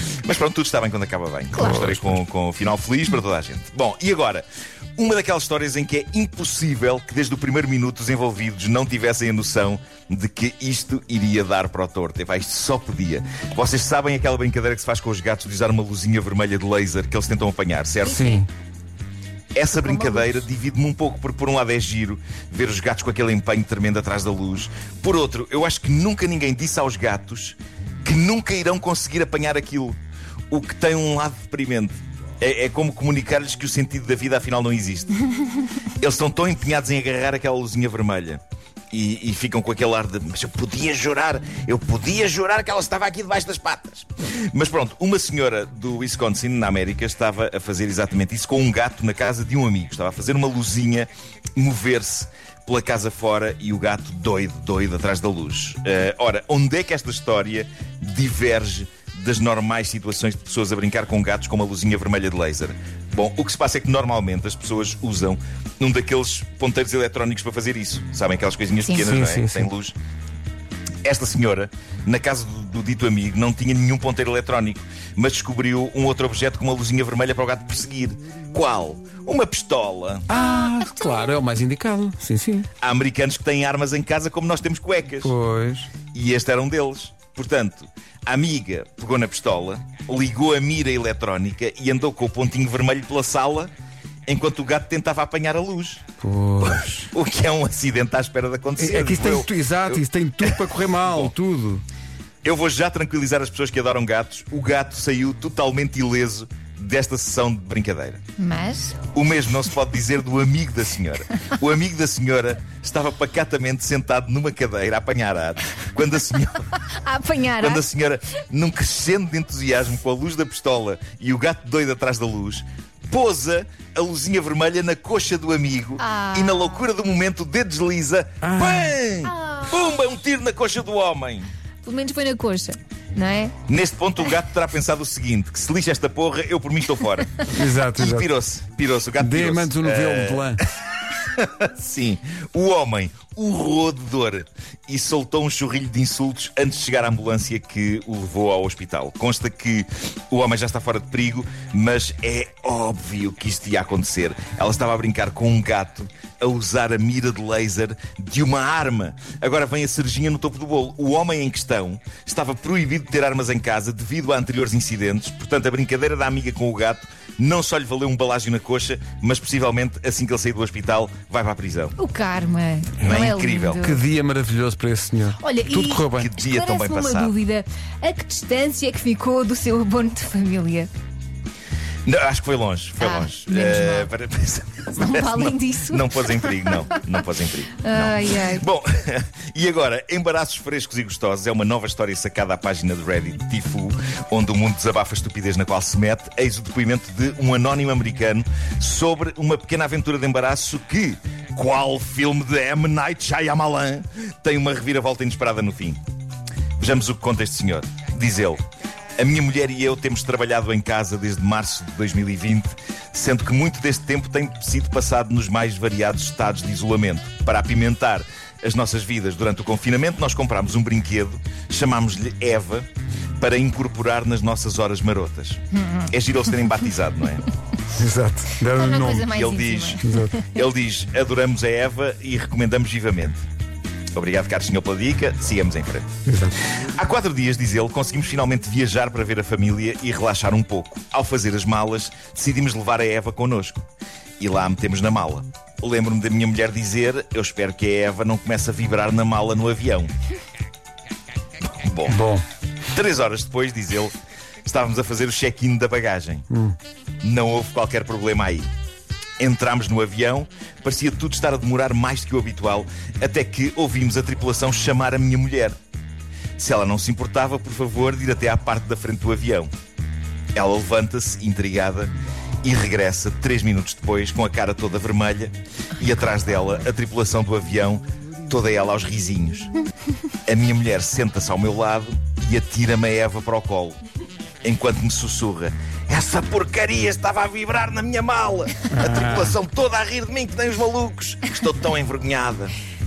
Mas pronto, tudo está bem quando acaba bem. Uma história com, com um final feliz para toda a gente. Bom, e agora? Uma daquelas histórias em que é impossível que desde o primeiro minuto os envolvidos não tivessem a noção de que isto iria dar para o torto. Epá, isto só podia. Vocês sabem aquela brincadeira que se faz com os gatos de usar uma luzinha vermelha de laser que eles tentam apanhar, certo? Sim. Essa brincadeira divide-me um pouco, porque por um lado é giro ver os gatos com aquele empenho tremendo atrás da luz. Por outro, eu acho que nunca ninguém disse aos gatos que nunca irão conseguir apanhar aquilo. O que tem um lado deprimente. É, é como comunicar-lhes que o sentido da vida afinal não existe. Eles estão tão empenhados em agarrar aquela luzinha vermelha. E, e ficam com aquele ar de mas eu podia jurar, eu podia jurar que ela estava aqui debaixo das patas. Mas pronto, uma senhora do Wisconsin, na América, estava a fazer exatamente isso com um gato na casa de um amigo. Estava a fazer uma luzinha mover-se pela casa fora e o gato doido, doido atrás da luz. Eh, ora, onde é que esta história diverge das normais situações de pessoas a brincar com gatos com uma luzinha vermelha de laser. Bom, o que se passa é que normalmente as pessoas usam um daqueles ponteiros eletrónicos para fazer isso. Sabem aquelas coisinhas Sim. pequenas, Sim, não sim, é? Sem sim. luz. Esta senhora, na casa do, do dito amigo, não tinha nenhum ponteiro eletrónico, mas descobriu um outro objeto com uma luzinha vermelha para o gato perseguir. Qual? Uma pistola. Ah, claro, é o mais indicado. Sim, sim. Há americanos que têm armas em casa como nós temos cuecas. Pois. E este era um deles. Portanto, a amiga pegou na pistola, ligou a mira eletrónica e andou com o pontinho vermelho pela sala enquanto o gato tentava apanhar a luz. Pois. O que é um acidente à espera de acontecer. É, é que isso Eu- tem, tu- exato, isso tem tudo para correr mal, tudo. Eu vou já tranquilizar as pessoas que adoram gatos. O gato saiu totalmente ileso desta sessão de brincadeira. Mas. O mesmo não se pode dizer do amigo da senhora. O amigo da senhora estava pacatamente sentado numa cadeira a apanhar ar quando a senhora A apanhar. Quando ah? a senhora, num crescendo de entusiasmo com a luz da pistola e o gato doido atrás da luz, pousa a luzinha vermelha na coxa do amigo Ah. e, na loucura do momento, o dedo desliza. PAM! Pumba! Um tiro na coxa do homem! Pelo menos foi na coxa, não é? Neste ponto, o gato terá pensado o seguinte: que se lixa esta porra, eu por mim estou fora. Exato, E exato. pirou-se, pirou-se, o gato pirou-se. Eh, Diamantes o novelo É. de lã. Sim, o homem urrou de dor e soltou um chorrilho de insultos antes de chegar à ambulância que o levou ao hospital. Consta que o homem já está fora de perigo, mas é óbvio que isto ia acontecer. Ela estava a brincar com um gato a usar a mira de laser de uma arma. Agora vem a cerejinha no topo do bolo. O homem em questão estava proibido de ter armas em casa devido a anteriores incidentes, portanto a brincadeira da amiga com o gato não só lhe valeu um balágio na coxa, mas possivelmente assim que ele sair do hospital vai para a prisão. O karma. Não é é incrível? lindo? Que dia maravilhoso para esse senhor. Olha, tudo e correu bem. Que dia tão bem esclarece-me uma passado. dúvida. A que distância é que ficou do seu abono de família? Não, acho que foi longe, foi Ah, longe. menos Eh, mal. para- parece- Não Eh, parece- valem não- disso. Não pôs em perigo, não. Não pôs em perigo. Ai, ai. Bom, e agora, embaraços frescos e gostosos é uma nova história sacada à página do Reddit Tifu, onde o mundo desabafa a estupidez na qual se mete. Eis o depoimento de um anónimo americano sobre uma pequena aventura de embaraço que, qual filme de M. Night Shyamalan, tem uma reviravolta inesperada no fim. Vejamos o que conta este senhor. Diz ele: A minha mulher e eu temos trabalhado em casa desde março de 2020, sendo que muito deste tempo tem sido passado nos mais variados estados de isolamento. Para apimentar as nossas vidas durante o confinamento, nós comprámos um brinquedo, chamámos-lhe Eva, para incorporar nas nossas horas marotas. É giro eles terem batizado, não é? Exato. Deram Torna um a nome. coisa mais e ele íntima. diz, ele diz: adoramos a Eva e recomendamos vivamente. Obrigado, caro senhor, pela dica. Sigamos em frente. Exato. Há quatro dias, diz ele, conseguimos finalmente viajar para ver a família e relaxar um pouco. Ao fazer as malas, decidimos levar a Eva connosco. E lá a metemos na mala. Lembro-me da minha mulher dizer: Eu espero que a Eva não comece a vibrar na mala no avião. Bom, Bom, três horas depois, diz ele, estávamos a fazer o check-in da bagagem. Não houve qualquer problema aí. Entramos no avião, parecia tudo estar a demorar mais do que o habitual, até que ouvimos a tripulação chamar a minha mulher. Se ela não se importava, por favor, de ir até à parte da frente do avião. Ela levanta-se, intrigada, e regressa três minutos depois, com a cara toda vermelha, e atrás dela a tripulação do avião, toda ela aos risinhos. A minha mulher senta-se ao meu lado e atira-me a Eva para o colo, enquanto me sussurra. Essa porcaria estava a vibrar na minha mala. A tripulação toda a rir de mim que nem os malucos. Estou tão envergonhada.